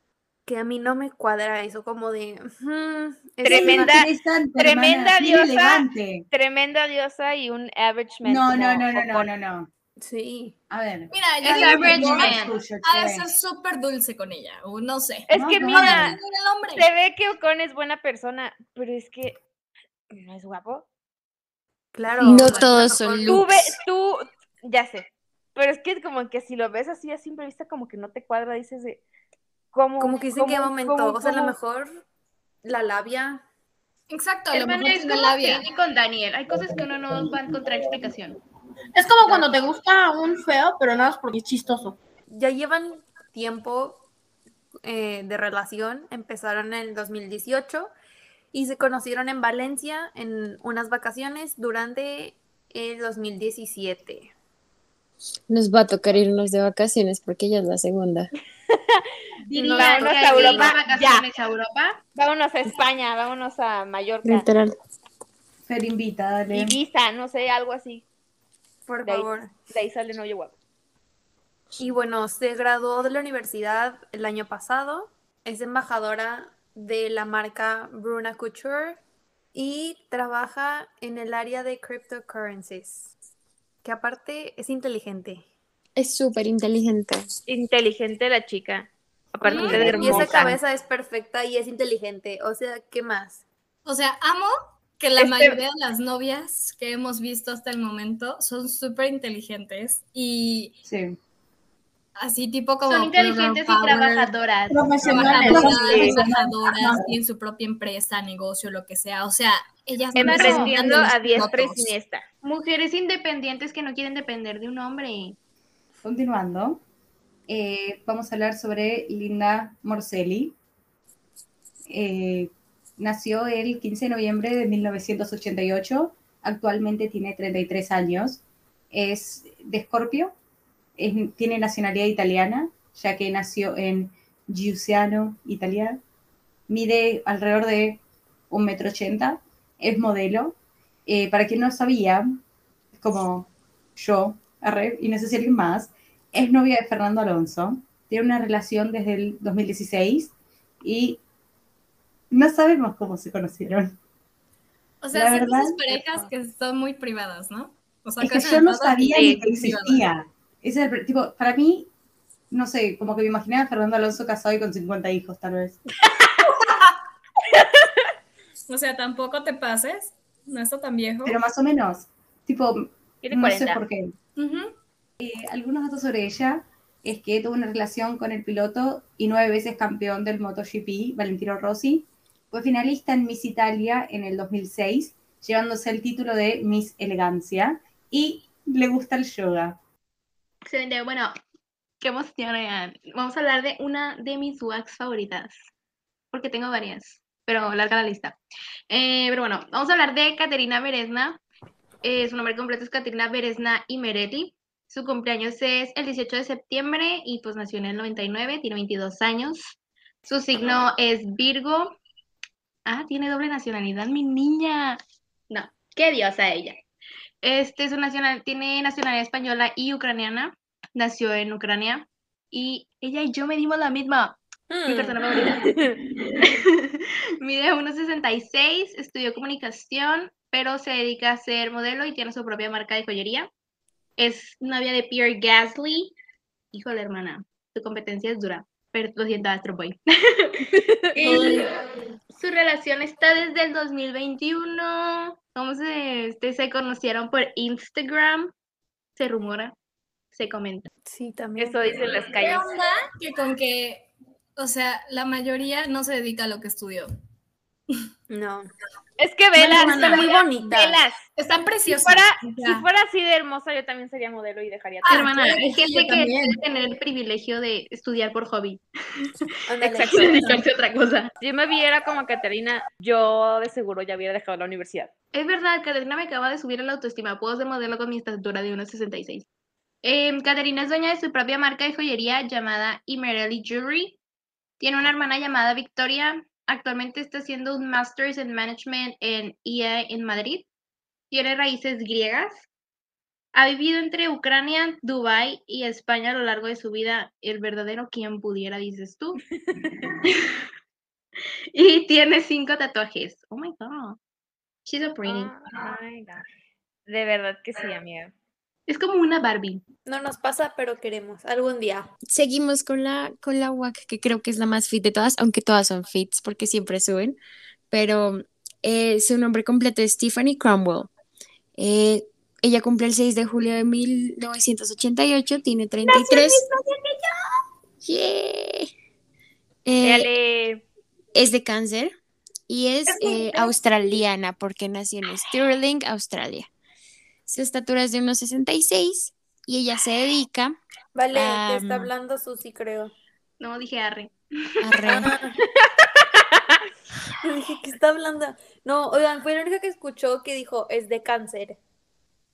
que a mí no me cuadra eso, como de... "Mm, es- Tremenda, no tienes tanto, tremenda hermana, bien diosa, elegante". tremenda diosa y un average man. No, no, como no, no, no, Japón. no, no. Sí. A ver. Ah, Mira, yo Es digo que average Borat man. ha de ser súper dulce con ella, o no sé. Es que No, no, mira, no, no, el hombre. se ve que Ocon es buena persona, pero es que no es guapo. Claro. No todos son Tú, ve, looks. tú, ya sé, pero es que como que si lo ves así a simple vista como que no te cuadra, dices de... ¿cómo, Como que dicen que cómo- momento, cómo- o sea, a lo cómo? mejor la labia. Exacto, a lo Hermana, mejor es tiene como labia. Heidi con Daniel, hay cosas que uno no va a encontrar explicación. Es como cuando te gusta un feo, pero nada más porque es chistoso. Ya llevan tiempo eh, de relación, empezaron en el 2018 y se conocieron en Valencia en unas vacaciones durante el 2017. Nos va a tocar irnos de vacaciones porque ella es la segunda. Diría Vámonos que a hay que ir Europa, de vacaciones ya. a Europa. Vámonos a España, vámonos a Mallorca, Literal. Fer, invita, dale. Ibiza, no sé, algo así. Por De ahí- favor. de ahí sale novio guapo. Y bueno, se graduó de la universidad el año pasado. Es embajadora de la marca Bruna Couture y trabaja en el área de cryptocurrencies, que aparte es inteligente. Es súper inteligente. Inteligente la chica. Aparte Y, de y esa hermosa. cabeza es perfecta y es inteligente. O sea, ¿qué más? O sea, amo que la Este- mayoría de las novias que hemos visto hasta el momento son súper inteligentes y Sí. así tipo como... Son inteligentes y trabajadoras. Profesionales, Sí. trabajadoras y en su propia empresa, negocio, lo que sea. O sea, ellas no necesitan de Emprendiendo a nosotros. diestra y siniestra. Mujeres independientes que no quieren depender de un hombre. Continuando, eh, vamos a hablar sobre Linda Morselli. Eh, nació el 15 de noviembre de 1988, actualmente tiene 33 años, es de Escorpio, es- tiene nacionalidad italiana, ya que nació en Giussiano, Italia, mide alrededor de 1,80 m, es modelo. Eh, para quien no sabía, como yo, arre, y no sé si alguien más, es novia de Fernando Alonso, tiene una relación desde el 2016 y no sabemos cómo se conocieron. O La sea, son verdad- esas parejas que son muy privadas, ¿no? O sea, Es que casi yo no todas sabía muy ni que privadas. existía. Ese es el pr- tipo, para mí, no sé, como que me imaginaba a Fernando Alonso casado y con 50 hijos, tal vez. O sea, tampoco te pases, no está tan viejo. Pero más o menos, tipo, Tiene no sé 40. por qué. Ujú. Eh, algunos datos sobre ella es que tuvo una relación con el piloto y nueve veces campeón del MotoGP, Valentino Rossi. Fue finalista en Miss Italia en el 2006, llevándose el título de Miss Elegancia. Y le gusta el yoga. Excelente, bueno, qué emoción, oigan. Vamos a hablar de una de mis WACs favoritas, porque tengo varias, pero larga la lista. Eh, pero bueno, vamos a hablar de Caterina Berezna. Eh, su nombre completo es Caterina Berezna y Meretti. Su cumpleaños es el 18 de septiembre y pues nació en el 99, tiene 22 años. Su signo es Virgo. Ah, tiene doble nacionalidad, mi niña. No, qué diosa ella. Este, su nacional, tiene nacionalidad española y ucraniana. Nació en Ucrania. Y ella y yo medimos la misma. Mm. Mi persona favorita. Mide 1,66, estudió comunicación, pero se dedica a ser modelo y tiene su propia marca de joyería. Es novia de Pierre Gasly. Híjole, hermana, tu competencia es dura. Pero lo siento, Astro Boy. Y su relación está desde el 2021. ¿Cómo se, este, se conocieron por Instagram? Se rumora, se comenta. Sí, también. Eso dicen las ¿Qué calles. onda que con que, o sea, la mayoría no se dedica a lo que estudió? No. Es que velas, Bueno, están muy bonitas. Velas. Están Si preciosas. fuera, ya. si fuera así de hermosa, yo también sería modelo y dejaría Ah, todo. Hermana, claro, hay sí, gente yo que también. debe tener el privilegio de estudiar por hobby. Ándale. Exacto, dedicarse a otra cosa. Si yo me viera como Caterina, yo de seguro ya hubiera dejado la universidad. Es verdad, Caterina me acaba de subir la autoestima. Puedo ser modelo con mi estatura de 1,66. Em, Caterina es dueña de su propia marca de joyería llamada Imerelli Jewelry. Tiene una hermana llamada Victoria. Actualmente está haciendo un Masters E en Management en IA en Madrid. Tiene raíces griegas. Ha vivido entre Ucrania, Dubái y España a lo largo de su vida. El verdadero quien pudiera, dices tú. y tiene cinco tatuajes. Oh my god. She's so pretty. De verdad que sí, amiga. Es como una Barbie. No nos pasa, pero queremos. Algún día. Seguimos con la, con la WAC, que creo que es la más fit de todas, aunque todas son fits porque siempre suben. Pero eh, su nombre completo es Tiffany Cromwell. Eh, ella cumple el 6 de julio de 1988, tiene 33. Yeah. Eh, Dale. es de cáncer y es eh, australiana porque nació en Stirling, Australia. Su estatura es de 1,66 y ella se dedica Vale, te Ah, está mm. hablando Susi, creo. No, dije arre. a... re- Yo dije, ¿qué está hablando? No, oigan, fue la única que escuchó que dijo, es de cáncer.